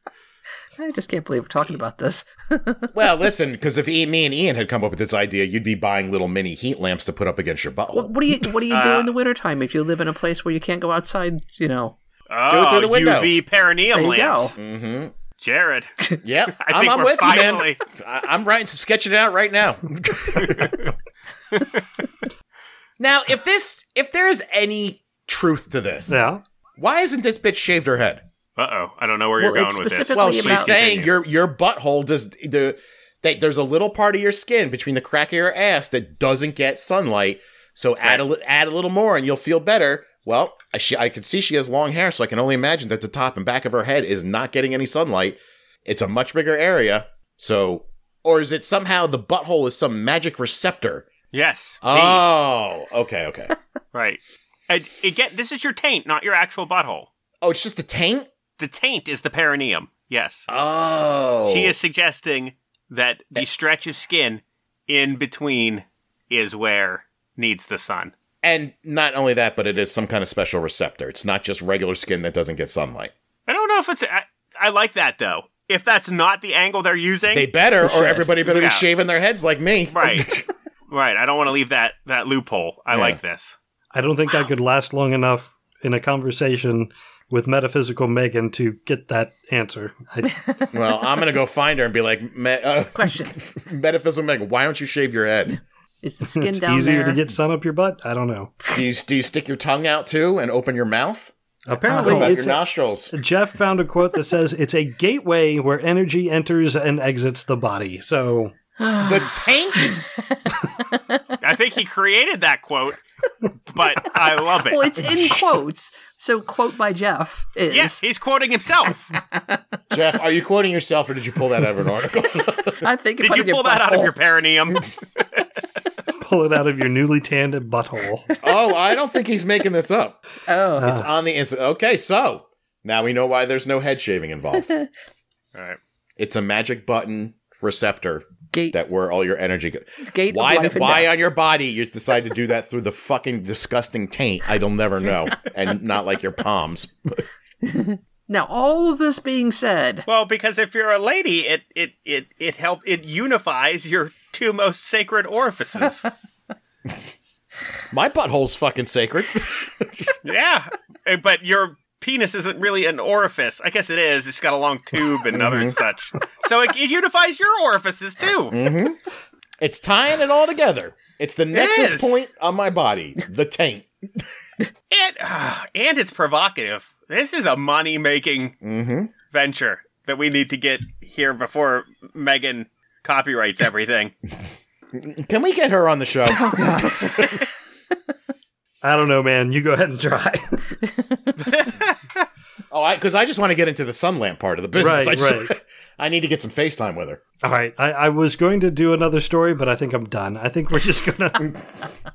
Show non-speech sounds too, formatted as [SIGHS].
I just can't believe we're talking about this. [LAUGHS] well, listen, because if me and Ian had come up with this idea, you'd be buying little mini heat lamps to put up against your butthole. What, what do you What do you do Uh, in the wintertime if you live in a place where you can't go outside? You know, Oh, it through the window. UV perineum there you lamps. go. Mm-hmm. Jared, [LAUGHS] Yeah, I I'm, I'm we're with finally. you, man. I, I'm writing some sketching it out right now. [LAUGHS] now, if this, if there is any truth to this, Yeah. why isn't this bitch shaved her head? Uh oh, I don't know where Well, you're going with this. specific- Well, she's about- saying your your butthole does the that there's a little part of your skin between the crack of your ass that doesn't get sunlight. So add a add a little more and you'll feel better. Well, I, she, I can see she has long hair, so I can only imagine that the top and back of her head is not getting any sunlight. It's a much bigger area. So, or is it somehow the butthole is some magic receptor? Yes. the- Oh, okay, okay. [LAUGHS] right. And again, this is your taint, not your actual butthole. oh, it's just the taint. The taint is the perineum. Yes. Oh, She is suggesting that the stretch of skin in between is where needs the sun. and not only that, but it is some kind of special receptor. It's not just regular skin that doesn't get sunlight. I don't know if it's. I, I like that though. If that's not the angle they're using, They better, or everybody better Yeah. be shaving their heads like me. right, [LAUGHS] right. I don't want to leave that that loophole. I Yeah. like this. I don't think I could last long enough in a conversation with metaphysical Megan to get that answer. I, [LAUGHS] well, I'm gonna go find her and be like, Me- uh, Question: [LAUGHS] Metaphysical Megan, why don't you shave your head? Is the skin it's down easier there? to get sun up your butt. I don't know. Do you do you stick your tongue out too and open your mouth? Apparently, What about your it's a, nostrils? Jeff found a quote that says it's a gateway where energy enters and exits the body. So The [SIGHS] taint. I think he created that quote, but I love it. well, it's in quotes. So, quote by Jeff is yes, he's quoting himself. [LAUGHS] Jeff, are you quoting yourself or did you pull that out of an article? [LAUGHS] I think. Did you pull that out of your perineum? [LAUGHS] pull it out of your newly tanned butthole. oh, I don't think he's making this up. Oh, uh. It's on the inside. Okay, so now we know why there's no head shaving involved. All right. It's a magic button receptor gate. that where all your energy goes. gate. Why of the and why death. on your body you decide to do that through the fucking disgusting taint? I'll never know, [LAUGHS] and not like your palms. [LAUGHS] Now, all of this being said, Well, because if you're a lady, it it it it help it unifies your two most sacred orifices. [LAUGHS] My butthole's fucking sacred. yeah, but your penis isn't really an orifice. I guess it is. It's got a long tube and other such. So it, it unifies your orifices too. It's tying it all together. It's the nexus is. point on my body, the taint. And ah, [SIGHS] and it's provocative. This is a money making Mm-hmm. venture that we need to get here before Megan copyrights everything. Can we get her on the show? [LAUGHS] I don't know, man. You go ahead and try. [LAUGHS] oh, I because I just want to get into the sun lamp part of the business. Right, I, just, right. [LAUGHS] I need to get some FaceTime with her. All right. I, I was going to do another story, but I think I'm done. I think we're just gonna.